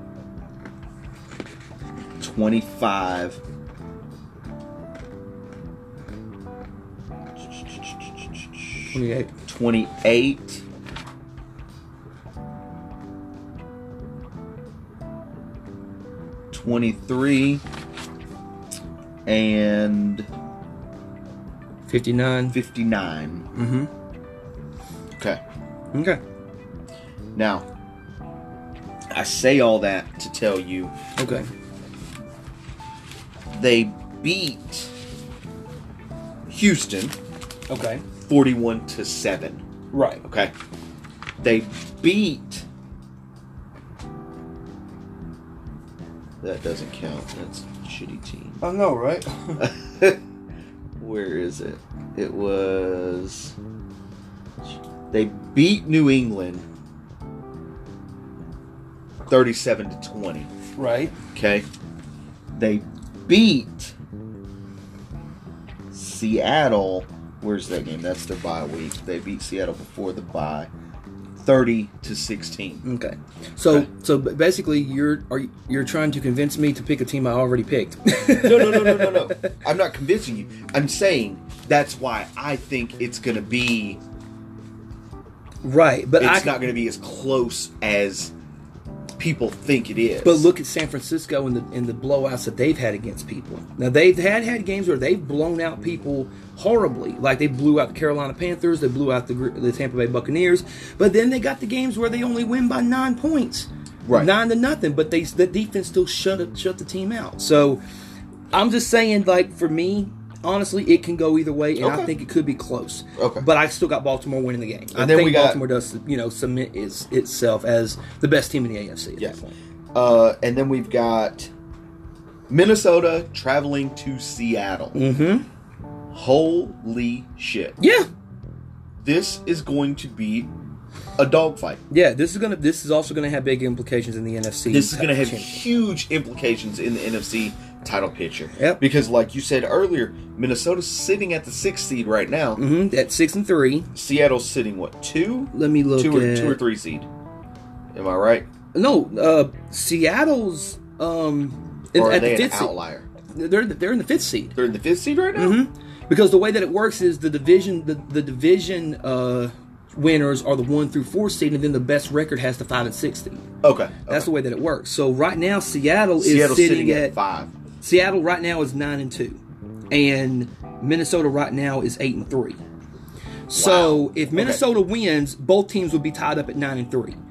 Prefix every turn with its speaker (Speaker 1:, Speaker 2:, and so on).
Speaker 1: 25
Speaker 2: Twenty-eight.
Speaker 1: 28 23 and
Speaker 2: 59.
Speaker 1: 59. Mm-hmm. Okay.
Speaker 2: Okay.
Speaker 1: Now, I say all that to tell you
Speaker 2: Okay.
Speaker 1: they beat Houston
Speaker 2: Okay.
Speaker 1: 41 to 7.
Speaker 2: Right.
Speaker 1: Okay. They beat. That doesn't count. That's a shitty team.
Speaker 2: I know, right?
Speaker 1: Where is it? It was. They beat New England 37 to 20.
Speaker 2: right.
Speaker 1: Okay. They beat Seattle. Where's that game? That's their bye week. They beat Seattle before the bye 30 to 16.
Speaker 2: Okay. So so b- basically you're are you, you're trying to convince me to pick a team I already picked.
Speaker 1: no, no, no, no, no, no. I'm not convincing you. I'm saying that's why I think it's going to be.
Speaker 2: right, but I
Speaker 1: It's not going to be as close as people think it is.
Speaker 2: but look at San Francisco and the and the blowouts that they've had against people. Now they've had had games where they've blown out people horribly. Like they blew out the Carolina Panthers, they blew out the Gr- the Tampa Bay Buccaneers, but then they got the games where they only win by 9 points.
Speaker 1: Right.
Speaker 2: 9 to nothing, but they the defense still shut up, shut the team out. So I'm just saying, like for me, honestly, it can go either way, and I
Speaker 1: Okay.
Speaker 2: think it could be close.
Speaker 1: Okay.
Speaker 2: but I still got Baltimore winning the game. I
Speaker 1: then
Speaker 2: think
Speaker 1: we got-
Speaker 2: Baltimore does, you know, cement is, itself as the best team in the AFC. At
Speaker 1: Yeah.
Speaker 2: this point.
Speaker 1: Uh, and then we've got Minnesota traveling to Seattle. Mm-hmm. Holy shit.
Speaker 2: yeah,
Speaker 1: This is going to be a dogfight.
Speaker 2: yeah. This is gonna. This is also gonna have big implications in the NFC.
Speaker 1: This is going to have
Speaker 2: championship.
Speaker 1: huge implications in the NFC title picture.
Speaker 2: Yep.
Speaker 1: Because, like you said earlier, Minnesota's sitting at the sixth seed right now.
Speaker 2: Mhm, at six and three.
Speaker 1: Seattle's sitting what two?
Speaker 2: Let me look
Speaker 1: two or
Speaker 2: at-
Speaker 1: two or three seed. Am I right?
Speaker 2: No, uh, Seattle's um, in-
Speaker 1: Or are
Speaker 2: at
Speaker 1: they
Speaker 2: the
Speaker 1: an
Speaker 2: fifth seed.
Speaker 1: outlier?
Speaker 2: They're they're in the fifth seed.
Speaker 1: They're in the fifth seed right now.
Speaker 2: Mm-hmm. because the way that it works is the division the, the division uh, winners are the one through four seed and then the best record has the five and six seed
Speaker 1: Okay, okay.
Speaker 2: that's the way that it works so right now seattle is
Speaker 1: Seattle's
Speaker 2: sitting,
Speaker 1: at,
Speaker 2: at
Speaker 1: five.
Speaker 2: seattle right now is nine and two and minnesota right now is eight and three so
Speaker 1: Wow.
Speaker 2: if
Speaker 1: Okay.
Speaker 2: minnesota wins both teams would be tied up at nine and three